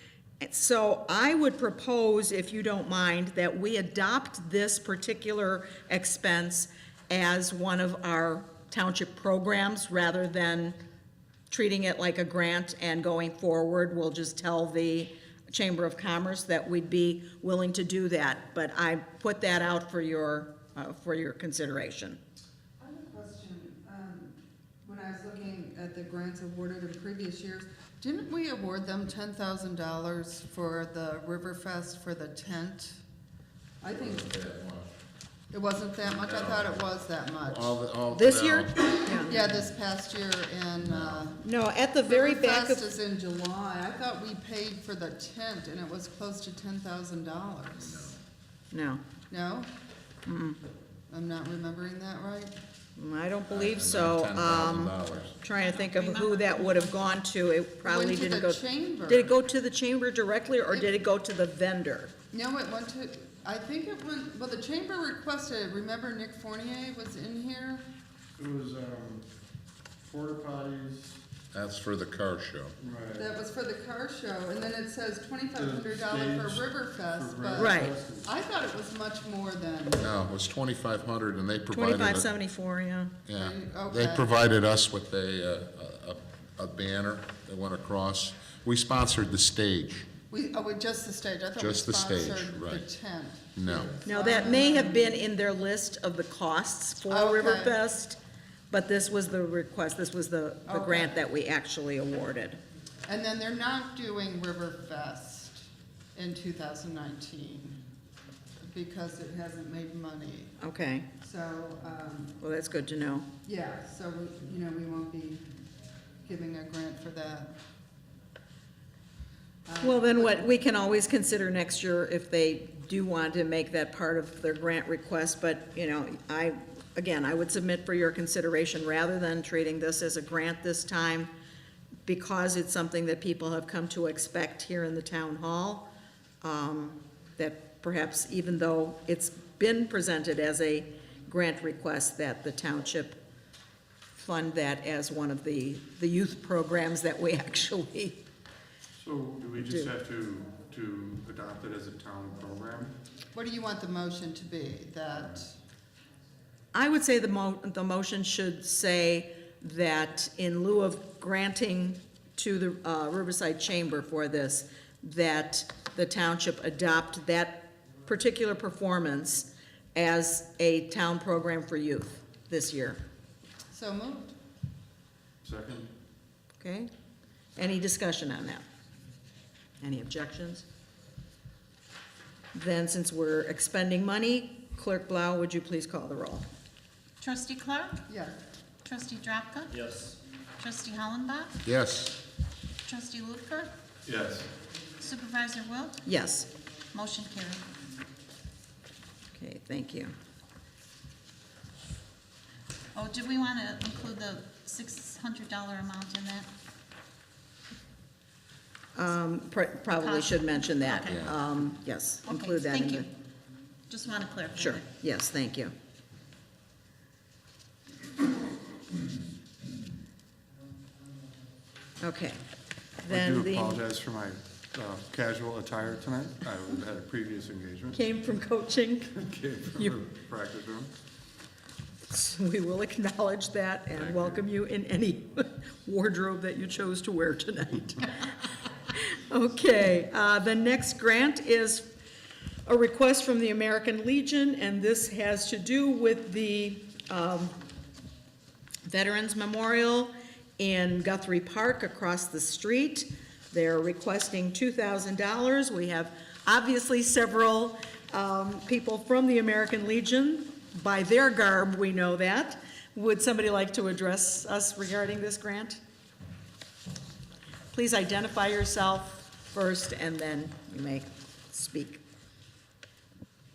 So I would propose, if you don't mind, that we adopt this particular expense as one of our township programs rather than treating it like a grant and going forward, we'll just tell the Chamber of Commerce that we'd be willing to do that. But I put that out for your, uh, for your consideration. I have a question. Um, When I was looking at the grants awarded in previous years, didn't we award them ten thousand dollars for the Riverfest for the tent? I think it wasn't that much. I thought it was that much. This year? Yeah. Yeah, this past year in, uh, No, at the very back Riverfest of, is in July. I thought we paid for the tent and it was close to ten thousand dollars. no, No? I'm not remembering that right? I don't believe so. Um, Trying to think of who that would have gone to, it probably Went to didn't the go. chamber. Did it go to the chamber directly, or did it go to the vendor? No, it went to, I think it went, well, the chamber requested, remember Nick Fournier was in here? It was, um, porta potties, That's for the car show. right. That was for the car show, and then it says twenty-five hundred dollar for Stage Riverfest, for but Right. breakfast. I thought it was much more than, No, it was twenty-five hundred and they provided. Twenty-five Mm, it- seventy-four, yeah. Yeah, Okay. they provided us with a, uh, a, a banner that went across. We sponsored the stage. we, oh, with just the stage, I thought we Just the stage, sponsored the right. tent. No, Now, that may have been in their list of the costs for Okay. Riverfest, but this was the request, this was the, the Okay. grant that we actually awarded. And then they're not doing Riverfest in two thousand nineteen, because it hasn't made money, Okay, so, um, well, that's good to know. Yeah, so, we- you know, we won't be giving a grant for that. Uh, Well, then what, we can always consider next year if they do want to make that part of their grant request, but, you know, I, again, I would submit for your consideration, rather than treating this as a grant this time, because it's something that people have come to expect here in the town hall, um, that perhaps even though it's been presented as a grant request, that the township fund that as one of the, the youth programs that we actually So do we just Do. have to, to adopt it as a town program? What do you want the motion to be? That, I would say the mo, the motion should say that in lieu of granting to the uh, Riverside Chamber for this, that the township adopt that particular performance as a town program for youth this year, so moved? Second? okay? Any discussion on that? Any objections? Then, since we're expending money, Clerk Blau, would you please call the roll? Trustee Clark? Yeah. Trustee Drapka? Yes. Trustee Hollenbach? yes, Trustee Lutfer? Yes. Supervisor Wilt? Yes? Motion carried. Okay, thank you. Oh, do we want to include the six hundred dollar amount in that? Pr- Probably should mention that. Okay. Um, Yes, Okay, include that in Thank the. you. Just want to clarify. Sure, that. yes, thank you. Okay. I Then do the, apologize for my uh, casual attire tonight. I was at a previous engagement. came from coaching, Came from You- the practice room. so we will acknowledge that Thank and you. welcome you in any wardrobe that you chose to wear tonight. Okay, uh, the next grant is a request from the American Legion, and this has to do with the um, Veterans Memorial in Guthrie Park across the street. They're requesting $2,000. We have obviously several um, people from the American Legion. By their garb, we know that. Would somebody like to address us regarding this grant? Please identify yourself first, and then you may speak.